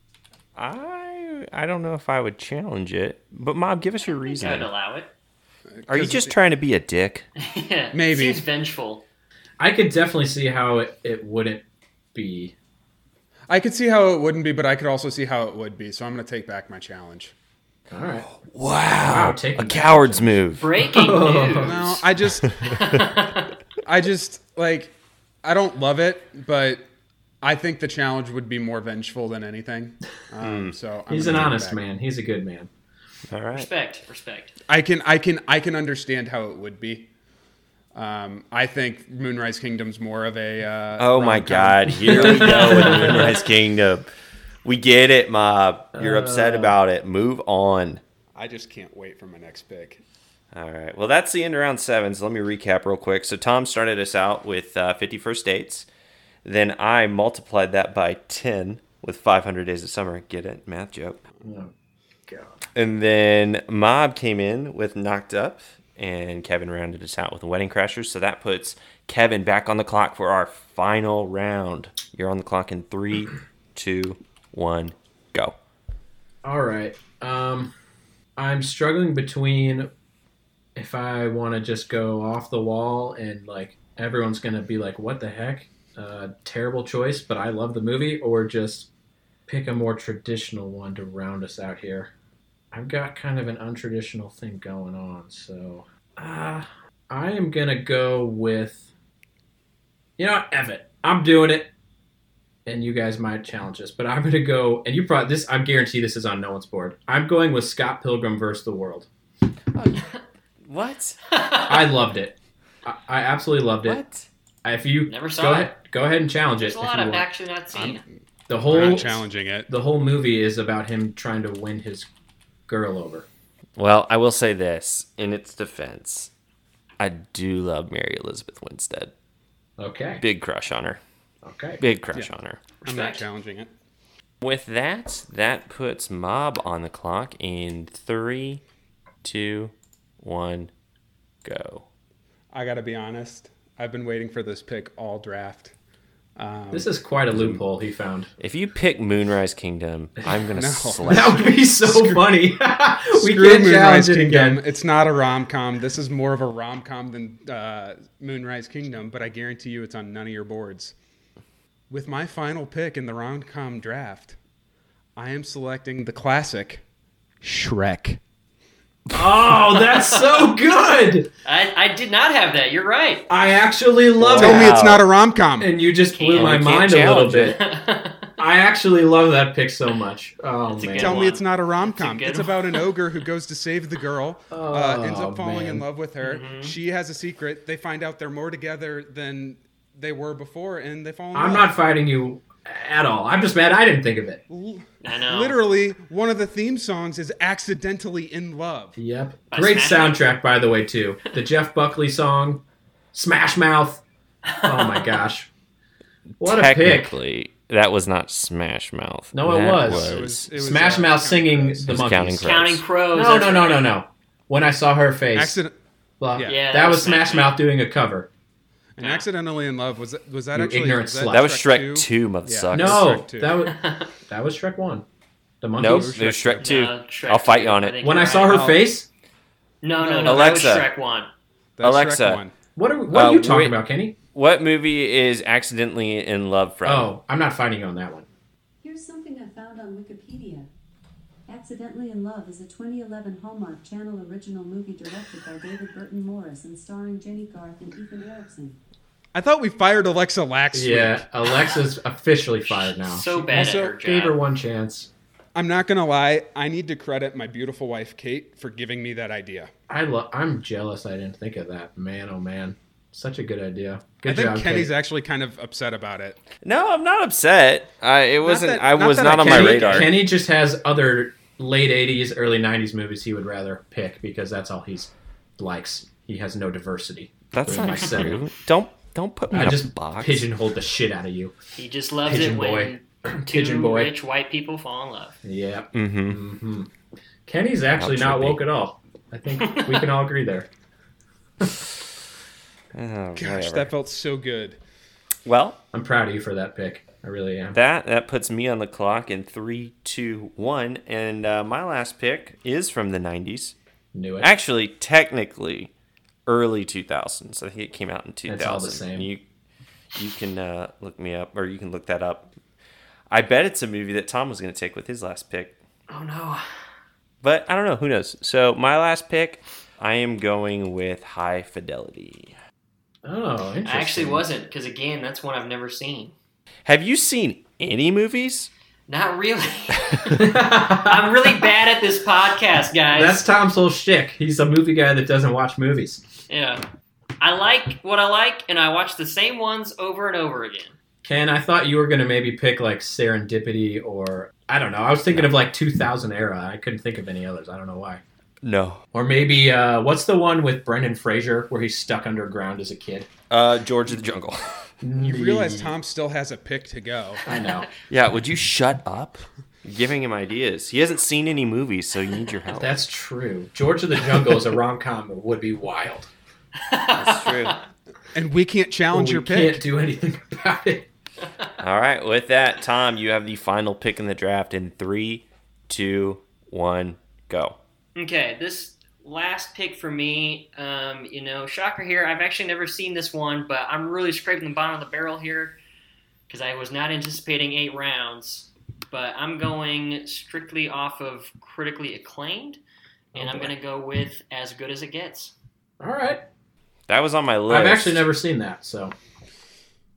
I, I don't know if I would challenge it, but Mob, give us your I'd reason. allow it. Are you 'Cause just trying to be a dick? yeah. Maybe. Seems vengeful. I could definitely see how it, it wouldn't be I could see how it wouldn't be, but I could also see how it would be. So I'm gonna take back my challenge. All right. Oh, Wow. Wow, taking a that coward's move. Breaking Oh. news. No, I just, I just like, I don't love it, but I think the challenge would be more vengeful than anything. Hmm. Um, so I'm He's an gonna take it honest back. man. He's a good man. All right. Respect. Respect. I can, I can, I can understand how it would be. Um, I think Moonrise Kingdom's more of a. Uh, Oh my rom-com. God! Here we go with Moonrise Kingdom. We get it, Mob. You're upset Uh. about it. Move on. I just can't wait for my next pick. All right. Well, that's the end of round seven. So let me recap real quick. So Tom started us out with uh, 51st dates. Then I multiplied that by 10 with 500 days of summer. Get it? Math joke. Oh, God. And then Mob came in with Knocked Up, and Kevin rounded us out with Wedding Crashers. So that puts Kevin back on the clock for our final round. You're on the clock in three, two, one, go. All right. Um, I'm struggling between if I want to just go off the wall and like everyone's gonna be like, "What the heck? Uh, terrible choice," but I love the movie, or just pick a more traditional one to round us out here. I've got kind of an untraditional thing going on, so uh, I am gonna go with. You know, what? Ev it. I'm doing it and you guys might challenge us, but I'm going to go, and you probably this. I'm guarantee this is on no one's board. I'm going with Scott Pilgrim versus the World. What? I loved it. I, I absolutely loved it. What? If you Never saw go it. ahead, go ahead and challenge There's it. a if lot you I've want. actually not seen. The We're whole not challenging it. the whole movie is about him trying to win his girl over. Well, I will say this in its defense, I do love Mary Elizabeth Winstead. Okay. Big crush on her. Okay. Big crush on her. I'm not Respect. challenging it. With that, that puts Mob on the clock in three, two, one, go. I gotta be honest. I've been waiting for this pick all draft. Um, This is quite a loophole he found. If you pick Moonrise Kingdom, I'm gonna No. slap. That would be so funny. we Screw can't challenge it again. It's not a rom com. This is more of a rom com than uh, Moonrise Kingdom, but I guarantee you it's on none of your boards. With my final pick in the rom com draft, I am selecting the classic Shrek. Oh, that's so good. I, I did not have that. You're right. I actually love Tell it. me it's Wow. not a rom com. And you just blew Can't- my we can't mind a little challenge bit. it. I actually love that pick so much. Oh a man. good Tell one. me it's not a rom com. It's a good It's about an ogre who goes to save the girl, uh, ends Oh, up falling man. Mm-hmm. in love with her. She has a secret. They find out they're more together than they were before, and they fall in I'm love. not fighting you at all. I'm just mad I didn't think of it. I know. Literally, one of the theme songs is accidentally in love. Yep. By Great Smash soundtrack by the way too. The Jeff Buckley song, Smash Mouth. Oh my gosh. What a pick. Technically, that was not Smash Mouth. No, it That was. It was- it was, Smash uh, Mouth Counting singing Crows. the was Counting monkeys. Crows. Counting crows. No, that's no, no, right. no, no. When I saw her face, Accident. blah, Yeah. Yeah, that was Smash Mouth doing a cover. And accidentally in love was that, was that You actually ignorant was that, slut. That was Shrek Shrek 2? Two, mother Yeah. suckers. No, Shrek two. that was that was Shrek one. The nope, monkeys. it was Shrek Two. No, Shrek I'll fight two, you on I it. think. When I Right. saw her Oh. face, No, no, No. no. Alexa. That was Shrek one. That's Alexa. Shrek one. what are, what Uh, are you talking wait. about, Kenny? What movie is accidentally in love from? Oh, I'm not fighting you on that one. Here's something I found on Wikipedia. Accidentally in Love is a 2011 Hallmark Channel original movie directed by David Burton Morris and starring Jenny Garth and Ethan Erickson. I thought we fired Alexa Lax. Yeah, Alexa's officially fired now. So bad She at her gave her job. one chance. I'm not gonna lie. I need to credit my beautiful wife Kate for giving me that idea. I lo- I'm jealous. I didn't think of that. Man, oh man, such a good idea. Good I think job, Kenny's Kenny. actually kind of upset about it. No, I'm not upset. I it wasn't. that- I not was that not I on can't- my radar. Kenny just has other late '80s, early '90s movies he would rather pick because that's all he's likes. He has no diversity. That's Three not by seven. true. Don't don't put me I in a just box. pigeonholed the shit out of you. He just loves Pigeon it when two Pigeon boy. rich white people fall in love. Yeah. Mm-hmm. hmm Kenny's actually How not trippy. woke at all. I think we can all agree there. Oh, Gosh, whatever. that felt so good. well, I'm proud of you for that pick. I really am. that that puts me on the clock in three, two, one, and uh, my last pick is from the '90s. Knew it. Actually, technically, early 2000s. I think it came out in 2000. It's all the same. You you can uh, look me up, or you can look that up. I bet it's a movie that Tom was going to take with his last pick. Oh no. But I don't know. Who knows? So my last pick, I am going with High Fidelity. Oh, interesting. I actually wasn't, because again, that's one I've never seen. Have you seen any movies? Not really. I'm really bad at this podcast, guys. That's Tom's whole shtick. He's a movie guy that doesn't watch movies. Yeah. I like what I like, and I watch the same ones over and over again. Ken, I thought you were gonna maybe pick like Serendipity or I don't know. I was thinking of like 2000 era. I couldn't think of any others. I don't know why. No. Or maybe uh, what's the one with Brendan Fraser where he's stuck underground as a kid? Uh, George of the Jungle. You Mm. realize Tom still has a pick to go. I know. yeah. Would you shut up? Giving him ideas. He hasn't seen any movies, so you need your help. That's true. George of the Jungle is a rom com would be wild. That's true. And we can't challenge we your pick. can't do anything about it. All right. With that, Tom, you have the final pick in the draft in three, two, one, go. Okay, this last pick for me, um, you know, shocker here. I've actually never seen this one, but I'm really scraping the bottom of the barrel here because I was not anticipating eight rounds. But I'm going strictly off of critically acclaimed, and Oh, I'm boy. going to go with As Good as It Gets. All right. That was on my list. I've actually never seen that, so